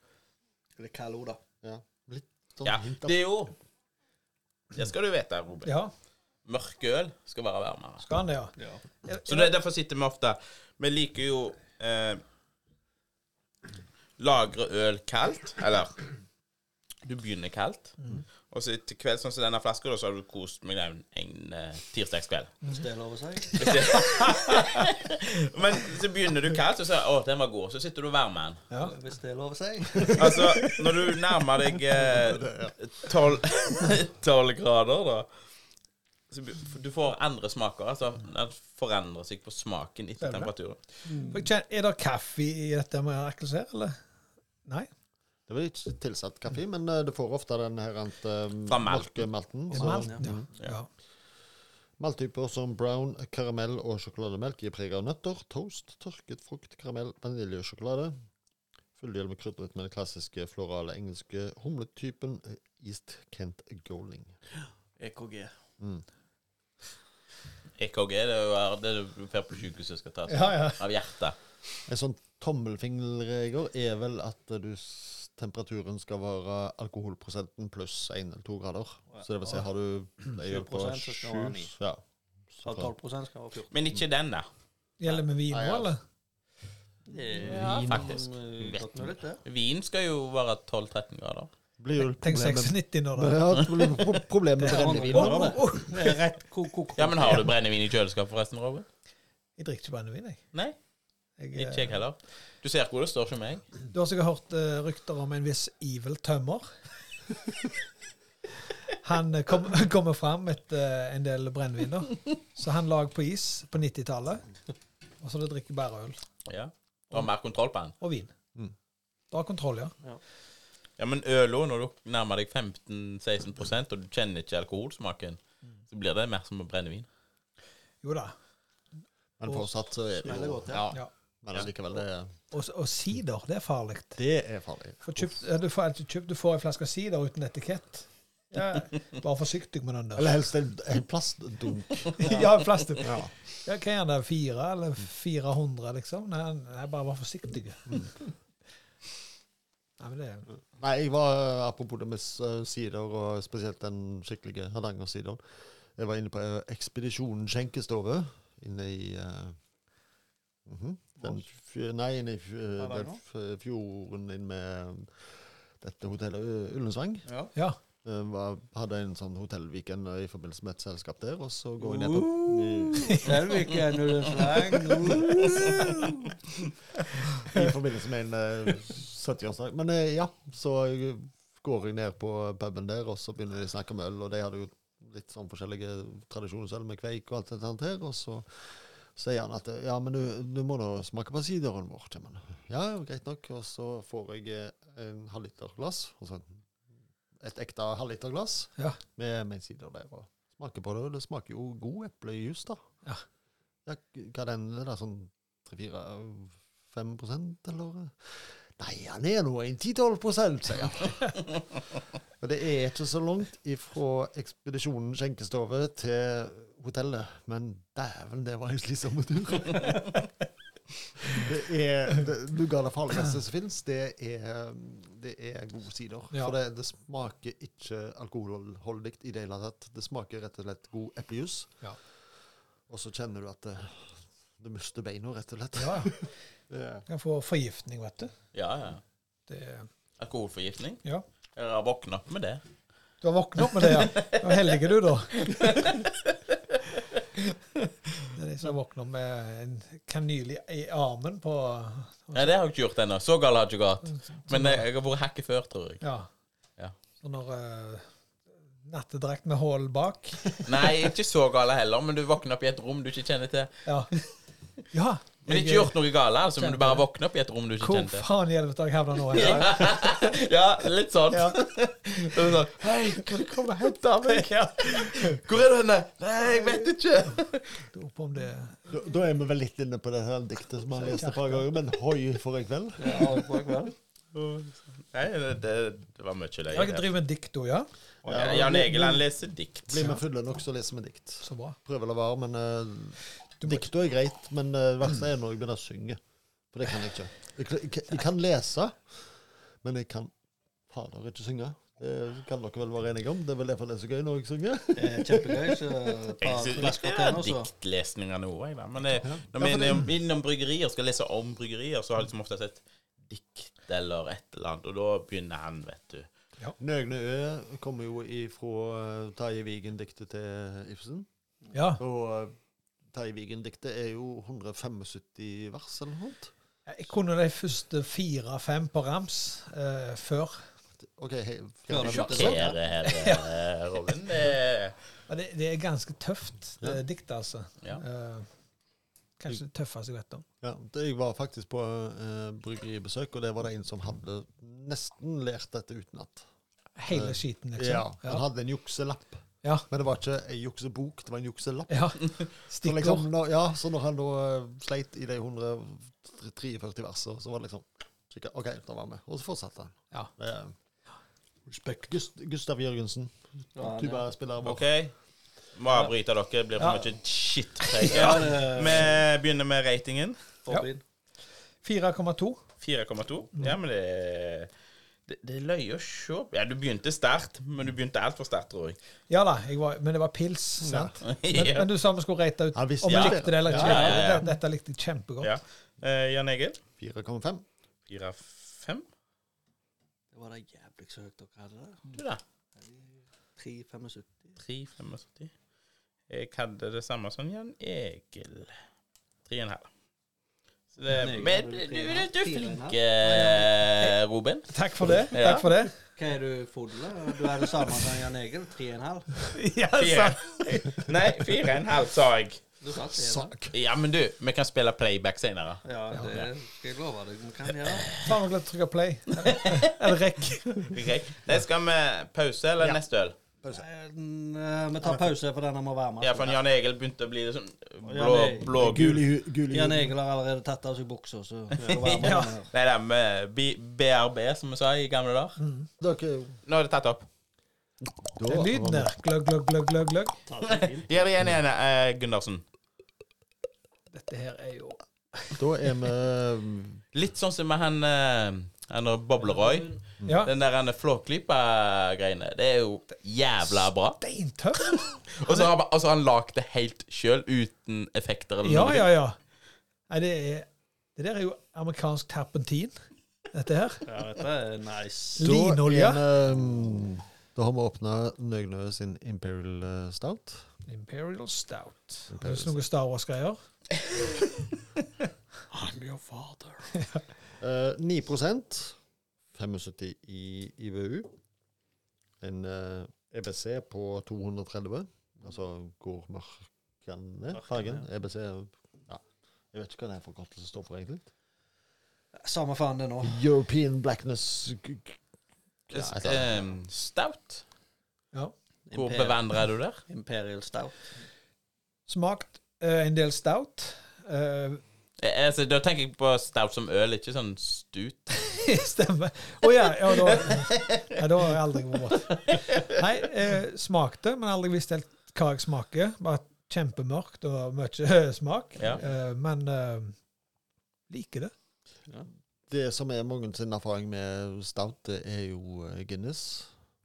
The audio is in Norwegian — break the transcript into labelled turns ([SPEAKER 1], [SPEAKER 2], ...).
[SPEAKER 1] Eller kald òg, da.
[SPEAKER 2] Ja. Litt sånn
[SPEAKER 3] Ja,
[SPEAKER 2] hint av
[SPEAKER 3] det er jo Det skal du vite, Ruben.
[SPEAKER 4] Ja,
[SPEAKER 3] Mørk øl skal være varmere.
[SPEAKER 4] skal han det, ja.
[SPEAKER 1] Ja.
[SPEAKER 4] Er-
[SPEAKER 3] Så det, er derfor sitter vi ofte Vi liker jo eh, lagre øl kaldt, eller Du begynner kaldt, og så til kveld, sånn som denne flaska, da, så har du kost med den en eh, tirsdagskveld.
[SPEAKER 1] Hvis det er lov å si.
[SPEAKER 3] Men så begynner du kaldt, og så sier du 'Å, den var god', så sitter du og varmer den.
[SPEAKER 4] Ja.
[SPEAKER 1] Hvis det er lov å si.
[SPEAKER 3] Altså, når du nærmer deg eh, tolv grader, da så be- Du får andre smaker. Altså, den forandrer seg på smaken etter
[SPEAKER 4] Stemmer.
[SPEAKER 3] temperaturen.
[SPEAKER 4] For jeg kjenner- Er det kaffe i dette med Erkels her, eller? Nei?
[SPEAKER 2] Det var ikke tilsatt
[SPEAKER 1] Mm.
[SPEAKER 2] kaffe, men eh, du får ofte den her ant, um,
[SPEAKER 3] Fra malten.
[SPEAKER 2] mørke malten.
[SPEAKER 4] Og
[SPEAKER 2] så-
[SPEAKER 4] malt, ja. ja.
[SPEAKER 2] Malttyper som brown, karamell og sjokolademelk gir preg av nøtter, toast, tørket frukt, karamell, vanilje og sjokolade. Fulldel med krydret med den klassiske florale engelske humletypen eh, East Kent Goaling.
[SPEAKER 1] EKG.
[SPEAKER 3] EKG E det er jo her- det er du får på sykehuset skal tas
[SPEAKER 4] Ja, ja.
[SPEAKER 3] av hjertet.
[SPEAKER 2] En sånn tommelfingerregel er vel at eh, du, s- temperaturen skal være alkoholprosenten pluss 1 eller 2 grader. Så det vil si, har du jeg er på
[SPEAKER 1] 7%, så skal det være
[SPEAKER 2] 7
[SPEAKER 1] ni.
[SPEAKER 2] ja.
[SPEAKER 1] Så 12 Sånn skal være 14.
[SPEAKER 3] Men ikke den, da.
[SPEAKER 4] Gjelder med vin
[SPEAKER 2] Nei,
[SPEAKER 4] òg,
[SPEAKER 2] ja.
[SPEAKER 4] eller?
[SPEAKER 3] Ja, faktisk.
[SPEAKER 1] eh, Godt mulig, det.
[SPEAKER 3] Vin skal jo være 12-13 grader.
[SPEAKER 2] Blir jo
[SPEAKER 4] Tenk
[SPEAKER 2] problemet
[SPEAKER 4] 96 nå, da.
[SPEAKER 2] Ja, det blir jo pro- problemet med brennevin.
[SPEAKER 4] Å, å, å.
[SPEAKER 1] Det er Rett ko- ko- ko-
[SPEAKER 3] Ja, men har du brennevin i kjøleskapet, forresten, Robin?
[SPEAKER 4] Jeg drikker ikke brennevin, jeg.
[SPEAKER 3] Nei,
[SPEAKER 4] jeg
[SPEAKER 3] ikke jeg heller. Du ser hvor det står som meg.
[SPEAKER 4] eh, Du har sikkert hørt eh, rykter om en viss Evil Tømmer. Han eh, kom, kommer fram etter eh, en del brennevin, da. Så han lag på is på 90-tallet. Og så det drikker bare øl.
[SPEAKER 3] Ja. Du har mer kontroll på den.
[SPEAKER 4] Og vin.
[SPEAKER 2] Mm.
[SPEAKER 4] Du har kontroll, ja.
[SPEAKER 3] Ja, men øl òg, når du nærmer deg 15-16 og du kjenner ikke alkoholsmaken, så blir det mer som å brenne vin.
[SPEAKER 4] Jo da.
[SPEAKER 2] Men fortsatt så er det
[SPEAKER 1] Smeller
[SPEAKER 2] jo
[SPEAKER 1] godt, ja.
[SPEAKER 2] ja.
[SPEAKER 4] Ja.
[SPEAKER 2] Men allikevel, det,
[SPEAKER 4] Og, og sider, det er farlig.
[SPEAKER 2] det er farlig.
[SPEAKER 4] Får kjøpt, ja, du, får, alltid kjøpt, du får en flaske sider uten etikett. Ja, bare forsiktig med den der.
[SPEAKER 2] Eller helst en, en plastdunk.
[SPEAKER 4] Ja, en plastikk.
[SPEAKER 2] Ja.
[SPEAKER 4] Ja, hva er det, fire eller 400, liksom? Nei, nei bare vær forsiktig. Nei, men det er
[SPEAKER 2] Nei, jeg var eh, apropos det med s- eh, sider, og spesielt den skikkelige Hardanger-sideren. Jeg var inne på eh, Ekspedisjonen skjenkestove inne i eh, mhm, den, fj- Nei, inne i fj- eh, den
[SPEAKER 1] Hardanger?
[SPEAKER 2] f- fjorden inn med eh, dette hotellet eh, Ullensvang.
[SPEAKER 1] Ja.
[SPEAKER 4] Ja.
[SPEAKER 2] Eh, var, hadde en sånn hotellweekend eh, i forbindelse med et selskap der, og så går jeg ned på
[SPEAKER 1] Selvik er nå en slang.
[SPEAKER 2] i forbindelse med en eh, 70-årsdag. Men eh, ja, så jeg går jeg ned på puben der, og så begynner de å snakke om øl. Og de hadde jo litt sånn forskjellige tradisjoner selv med kveik og alt det der. her, Og så sier han at eh, ja, men du, du må nå smake på sideren vår. sier man. Ja, ja, greit nok. Og så får jeg eh, en halvliterglass. Altså et ekte halvliterglass
[SPEAKER 4] Ja.
[SPEAKER 2] med, med sider der. Og smaker på det. og Det smaker jo god eplejus, da.
[SPEAKER 4] Ja.
[SPEAKER 2] ja hva er den det er da, sånn 3-4-5 prosent, eller? Nei, han er nå en 10-12 prosent, sier han. Og det er ikke så langt ifra ekspedisjonen skjenkestove til hotellet, men dæven, det var en slitsom tur. Det er, det, du ga det farligste som fins, det er, det er gode sider.
[SPEAKER 4] Ja.
[SPEAKER 2] For det, det smaker ikke alkoholholdig i det hele tatt. Det smaker rett og slett god eplejus.
[SPEAKER 4] Ja.
[SPEAKER 2] Og så kjenner du at det, du mister beina, rett og slett.
[SPEAKER 4] ja.
[SPEAKER 2] Det er-
[SPEAKER 4] Kan få forgiftning, vet du.
[SPEAKER 3] Ja, ja.
[SPEAKER 4] Det, er-
[SPEAKER 3] Alkoholforgiftning.
[SPEAKER 4] ja.
[SPEAKER 3] Jeg har våkna opp med det.
[SPEAKER 4] Du har våknet opp med det, ja. Du er heldig, du, da. Det er de som våkner med en kanyle i armen på
[SPEAKER 3] Nei, det har jeg ikke gjort ennå. Så gal har jeg ikke gått. Men jeg, jeg har vært hakket før, tror jeg.
[SPEAKER 4] Ja.
[SPEAKER 3] Ja.
[SPEAKER 4] Sånn der eh, nattedrakt med hull bak.
[SPEAKER 3] Nei, ikke så gale heller, men du våkner opp i et rom du ikke kjenner til.
[SPEAKER 4] Ja. ja
[SPEAKER 3] Men
[SPEAKER 4] jeg-
[SPEAKER 3] ikke gjort noe gale, altså, men du bare
[SPEAKER 4] Kjente det.
[SPEAKER 3] våkner opp i et rom du ikke
[SPEAKER 4] Hvor
[SPEAKER 3] kjente.
[SPEAKER 4] faen i helvete har jeg havna nå? Ja.
[SPEAKER 3] Ja, litt sånn.
[SPEAKER 4] Ja.
[SPEAKER 3] Så du sånn, Hei, kan du komme og hente meg? Hvor er du henne? Nei, jeg vet ikke.
[SPEAKER 4] Jeg lurer på om det
[SPEAKER 2] Da, da er vi vel litt inne på det her diktet som han leste et par ganger, men hoi for en kveld.
[SPEAKER 1] Ja, og på en kveld.
[SPEAKER 3] Nei, det, det, det var mye
[SPEAKER 4] Jeg
[SPEAKER 3] løye.
[SPEAKER 4] driver med dikto, ja.
[SPEAKER 3] Ja, Jan Egil han leser dikt.
[SPEAKER 2] Blir vi fulle nok, så leser vi dikt.
[SPEAKER 4] Så bra.
[SPEAKER 2] Prøver å la være, men uh, dikta er greit. Men uh, verst er når jeg begynner å synge. For det kan jeg ikke. Jeg, kl- jeg, kan- jeg kan lese, men jeg kan fader ikke synge. Det kan dere vel være enige om? Det er vel derfor det er så gøy når jeg synger.
[SPEAKER 1] Det er kjempegøy. Så ta
[SPEAKER 3] Jeg syns
[SPEAKER 1] glass
[SPEAKER 3] det
[SPEAKER 1] cocktail,
[SPEAKER 3] er
[SPEAKER 1] og så
[SPEAKER 3] diktlesninger nå, jeg, da. Men det,
[SPEAKER 2] Ja,
[SPEAKER 3] når vi
[SPEAKER 2] for
[SPEAKER 3] er innom- innom bryggerier, skal lese om bryggerier, så har jeg liksom ofte sett dikt eller et eller annet, og da begynner han, vet du.
[SPEAKER 2] Nøgne Ø kommer jo ifra uh, Terje Vigen-diktet til Ibsen.
[SPEAKER 4] Ja.
[SPEAKER 2] Og uh, Terje Vigen-diktet er jo 175 vers eller noe sånt.
[SPEAKER 4] Jeg kunne de første fire-fem på rams eh, før.
[SPEAKER 2] OK, hei.
[SPEAKER 1] Ja,
[SPEAKER 3] Du
[SPEAKER 1] det er sant.
[SPEAKER 3] sjokkerer her, eh, Robin. Det,
[SPEAKER 4] Ja, det, det er ganske tøft, det
[SPEAKER 2] Ja.
[SPEAKER 4] dikt, altså.
[SPEAKER 3] Ja.
[SPEAKER 4] Eh, kanskje det tøffeste jeg vet om.
[SPEAKER 2] Ja, det, jeg var faktisk på eh, bryggeribesøk, og det var det en som hadde nesten lært dette utenat.
[SPEAKER 4] Hele
[SPEAKER 3] Eh,
[SPEAKER 4] skiten,
[SPEAKER 2] Ja,
[SPEAKER 4] liksom.
[SPEAKER 2] han hadde en jukselapp,
[SPEAKER 4] Ja.
[SPEAKER 2] men det var ikke ei juksebok, det var en jukselapp.
[SPEAKER 4] ja.
[SPEAKER 2] Så, liksom,
[SPEAKER 4] Stikkord.
[SPEAKER 2] når, ja, så når han da eh, sleit i de 143 verser, så var det liksom kikke, OK, da var vi. Og så fortsatte han.
[SPEAKER 4] Ja.
[SPEAKER 2] Eh, Respekt. Gust Gustav Jørgensen,
[SPEAKER 1] Ja, han er-
[SPEAKER 2] tubaspilleren vår.
[SPEAKER 3] OK. Må avbryte dere. Det blir for
[SPEAKER 4] Ja.
[SPEAKER 3] mye shit-preik.
[SPEAKER 1] Ja, det-
[SPEAKER 3] Vi begynner med ratingen.
[SPEAKER 1] Forbin.
[SPEAKER 4] 4,2.
[SPEAKER 3] 4,2.
[SPEAKER 1] Mm.
[SPEAKER 3] Ja, men det det, det er løye å se. Ja, du begynte sterkt, men du begynte altfor sterkt, tror jeg.
[SPEAKER 4] Ja da, jeg var, men det var pils, sant? Men,
[SPEAKER 3] ja.
[SPEAKER 4] men du sa vi skulle rate ut
[SPEAKER 2] Han
[SPEAKER 4] om vi
[SPEAKER 2] visste ikke bedre.
[SPEAKER 4] likte det eller ikke.
[SPEAKER 3] Ja, ja, ja.
[SPEAKER 4] Dette- Dette likte jeg kjempegodt.
[SPEAKER 3] ja. Eh, Jan Egil?
[SPEAKER 2] 4,5.
[SPEAKER 3] 4,5?
[SPEAKER 1] Det var da jævlig så høyt dere hadde det.
[SPEAKER 3] Du, da?
[SPEAKER 1] 3,75.
[SPEAKER 3] 3,75. Jeg hadde det samme som Jan Egil. 3,5. Så det,
[SPEAKER 1] Jan Egil
[SPEAKER 3] men du,
[SPEAKER 1] hadde
[SPEAKER 3] du,
[SPEAKER 1] tre,
[SPEAKER 3] du
[SPEAKER 1] ja.
[SPEAKER 3] er
[SPEAKER 1] Fire,
[SPEAKER 3] flink,
[SPEAKER 1] ja.
[SPEAKER 3] eh, Robin.
[SPEAKER 4] Takk for det.
[SPEAKER 3] Ja.
[SPEAKER 4] Takk for det.
[SPEAKER 1] Hva er du, Fodle? Du er det samme som Jan Egil? 3,5?
[SPEAKER 4] Ja,
[SPEAKER 3] Fire.
[SPEAKER 4] sant.
[SPEAKER 3] Nei, 4,5 sa jeg.
[SPEAKER 1] Du sa 3,5?
[SPEAKER 2] Sak.
[SPEAKER 3] Ja, men du, vi kan spille playback senere.
[SPEAKER 1] Ja, det skal jeg love deg. Vi kan gjøre det.
[SPEAKER 4] Faen, jeg glemte å trykke play. Eller rekk.
[SPEAKER 3] Greit. Nei, skal vi pause eller neste øl?
[SPEAKER 1] Men, eh, Vi tar pause, for denne må være med.
[SPEAKER 3] Ja, for Jan Egil begynte å bli liksom blå,
[SPEAKER 1] Jan Egil.
[SPEAKER 3] blå
[SPEAKER 2] Gul
[SPEAKER 3] gul.
[SPEAKER 2] i hu- gul i
[SPEAKER 1] Jan
[SPEAKER 2] huden.
[SPEAKER 1] Egil har allerede tatt av seg buksa, så vi får være med
[SPEAKER 4] Ja.
[SPEAKER 1] denne her.
[SPEAKER 3] Nei, det er med B- BRB, som vi sa i gamle dager.
[SPEAKER 2] Dere
[SPEAKER 3] Nå er det tatt opp.
[SPEAKER 2] da,
[SPEAKER 4] Det er lyden der. Gløgg, gløgg, gløgg, gløgg. gløgg.
[SPEAKER 3] Gjør det igjen, igjen, eh, Gundersen.
[SPEAKER 4] Dette her er jo
[SPEAKER 2] da er vi
[SPEAKER 3] Litt sånn som med han, eh, han der Bobleroy.
[SPEAKER 4] Ja,
[SPEAKER 3] Den der han flåklypa-greiene. Det er jo jævla bra.
[SPEAKER 4] steintøff.
[SPEAKER 3] Og så har han- og så har han lagd det helt sjøl, uten effekter eller
[SPEAKER 4] Ja,
[SPEAKER 3] noe.
[SPEAKER 4] ja, ja. Nei, det er Det der er jo amerikansk terpentin, dette her.
[SPEAKER 1] Ja, dette er nice.
[SPEAKER 2] Da er
[SPEAKER 4] Linolje.
[SPEAKER 2] en, eh, Da har vi åpna Nøgnø sin Imperial eh, Stout.
[SPEAKER 4] Imperial Stout. Har du noe Star Wars-greier? I'm your father.
[SPEAKER 2] Eh, 9 75 i IBU. En eh, EBC på 230. Altså går mørken ned, fargen. EBC ja. Jeg vet ikke hva den forkortelsen står for, egentlig.
[SPEAKER 1] Samme faen det nå.
[SPEAKER 2] European Blackness g- g-
[SPEAKER 3] S-
[SPEAKER 2] Ja, jeg tar
[SPEAKER 3] ehm, Stout.
[SPEAKER 4] Ja.
[SPEAKER 3] Hvor
[SPEAKER 1] Imperial-
[SPEAKER 3] bevandra er du der?
[SPEAKER 1] Imperial Stout.
[SPEAKER 4] Smakt eh, en del stout. Eh,
[SPEAKER 3] Eh, Altså, da tenker jeg på stout som øl, ikke sånn stut.
[SPEAKER 4] Stemmer. Å ja, ja, da Nei, da har jeg aldri vært Nei, eh, smakte, men aldri visst helt hva jeg smaker. Bare kjempemørkt og mye smak.
[SPEAKER 3] Ja.
[SPEAKER 4] Eh, men eh, liker det.
[SPEAKER 2] Det som er mange sin erfaring med stout, det er jo eh, Guinness.